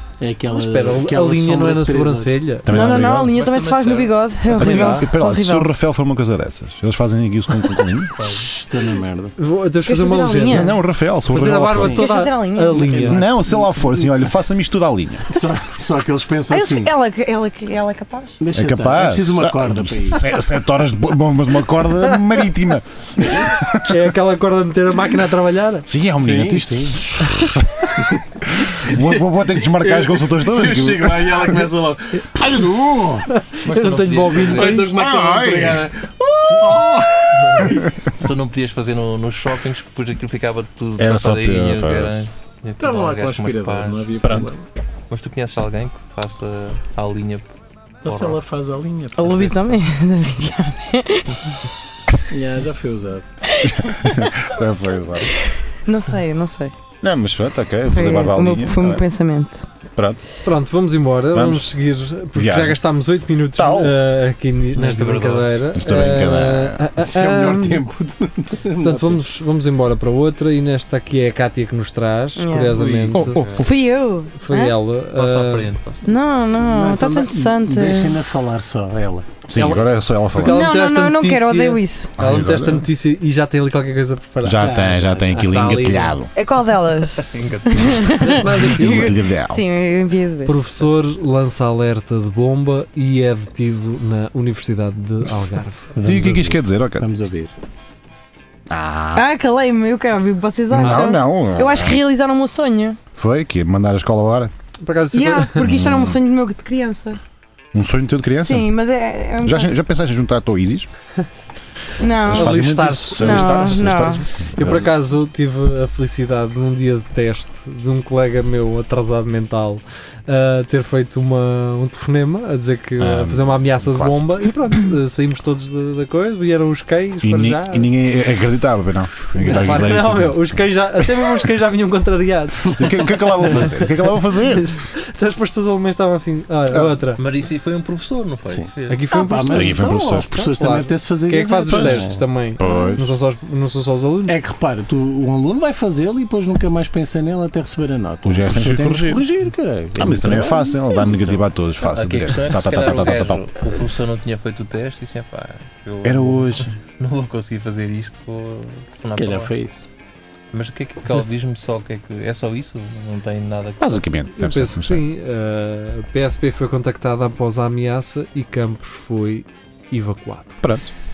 É Ah, aquela. Mas espera, a aquela linha não sombra é na de Teresa. sobrancelha? Também não, dá não, um não, a bigode. linha Mas também se também faz no serve. bigode. É Mas horrível. também- Espera lá, se o horrível. Rafael for uma coisa dessas, eles fazem aqui isso com com colinho? Estou na merda. Vou, deves Queres fazer uma fazer a legenda. linha? Não, não, o Rafael, se o Fazer a Rafael barba for- Queres toda fazer a linha? a linha. Não, se lá for assim, olha, faça-me isto tudo à linha. Só, só que eles pensam Ah, eu- assim. ela, ela, ela é capaz? Deixa É estar, capaz. É preciso uma Ah, corda para isso. se- Sete horas de bombas, uma corda marítima. É aquela corda de meter a máquina a trabalhar? Sim, é um menino. Sim, tu isto- vou, vou- vou ter que desmarcar as consultas todas. Eu que- chego lá e ela começa logo. Ai, não! Mas Eu tu não tenho podias fazer- bobina. Ou então começa a dar uma empregada. Tu não podias fazer no- nos shoppings, depois aquilo ficava tudo Era só tratadinho, teu, pá. que era- Estavam lá com o Gajo com umas aspirador, pás. não é? havia Pronto. problema. Mas tu conheces alguém que faça a linha? Mas Então se Ora. ela faz a linha. A pá. lobisomem? Já, já foi usado. Ah, foi, exato. Não sei, não sei. Não, mas pronto, ok. Vou Foi eh, fazer barba à o meu, linha. foi o meu tá bem. pensamento. Pronto, vamos embora, vamos, Vamos. seguir, porque Viagem. já gastámos 8 minutos Tal. eh, aqui ni- nesta Nesta brincadeira. Nesta brincadeira. Eh, ah, ah, Esse é o melhor ah, tempo. Portanto, vamos, vamos embora para outra e nesta aqui é a Cátia que nos traz, Yeah. curiosamente. Oh, oh, oh. Fui eu? Foi Hã? ela. Passa eh, à frente. Passa. Não, é não, está tão então interessante. Deixem-na falar só, ela. Sim, Ela- agora é só ela Porque ela falar. Não, meteu não, esta não, não notícia- quero, odeio isso. Ela Ai, meteu esta Ah, agora- notícia e já tem ali qualquer coisa preparada. Já tem, já tem aquilo está ali. engatilhado. É qual delas? Engatilhado. Sim, eu enviei de vez. Professor lança alerta de bomba e é detido na Universidade de Algarve. E o que é que isto quer dizer, ok? Vamos ouvir. Ah, Ah, calei-me, eu quero ouvir o que vocês acham. não, não. Eu acho que realizaram o meu sonho. Foi que mandar a escola agora. Por acaso, isso é Yeah, porque isto era um sonho meu de criança. Um sonho teu de Hum. criança? Sim, mas é, é um Já, bocado- já pensaste em juntar a tua Isis? Não, Eles fazem muito Alistar-se. isso. Não, Alistar-se, não. alistar-se. Eu por acaso tive a felicidade num dia de teste de um colega meu atrasado mental ah, ter feito uma, um telefonema a dizer que Ah, a fazer uma ameaça de clássico. bomba e pronto, ah, saímos todos da, da coisa, vieram os cães E, para ni- já. e ninguém acreditava, pois não. Ninguém acreditava Claro que que não, era meu, isso. os cães já, até mesmo os cães já vinham contrariados. O que, o que é que ela vou fazer? O que é que ela vou fazer? Então os pastores alemães estavam assim, olha, Ah. outra. Mas isso aí foi um professor, não foi? Sim. Fez. Aqui foi Ah, um professor. Aí vem professores. As pessoas Claro. também têm se fazer Quem é que faz os exames. testes também? Pois. Não são só os, não são só os alunos? É que repara, tu, um aluno vai fazê-lo e depois nunca mais pensa nele até receber a nota. O gesto professor tem que tem de corrigir. corrigir, caralho. Ah, mas isso também é fácil. Ele dá negativo a todos. Fácil. Aqui a direto. questão é que Tá, se tá, tá, calhar tá, o tá, tá, tá. gajo- o professor não tinha feito o teste e disse, pá, eu Era hoje. não vou conseguir fazer isto, vou telefonar para Calhar lá." foi isso. Mas o que é que calvismo só? O que é, que, é só isso? Não tem nada que. Basicamente. Eu deve ser, assim, penso não que sei. sim. Eh, A PSP foi contactada após a ameaça e Campos foi evacuado. Pronto.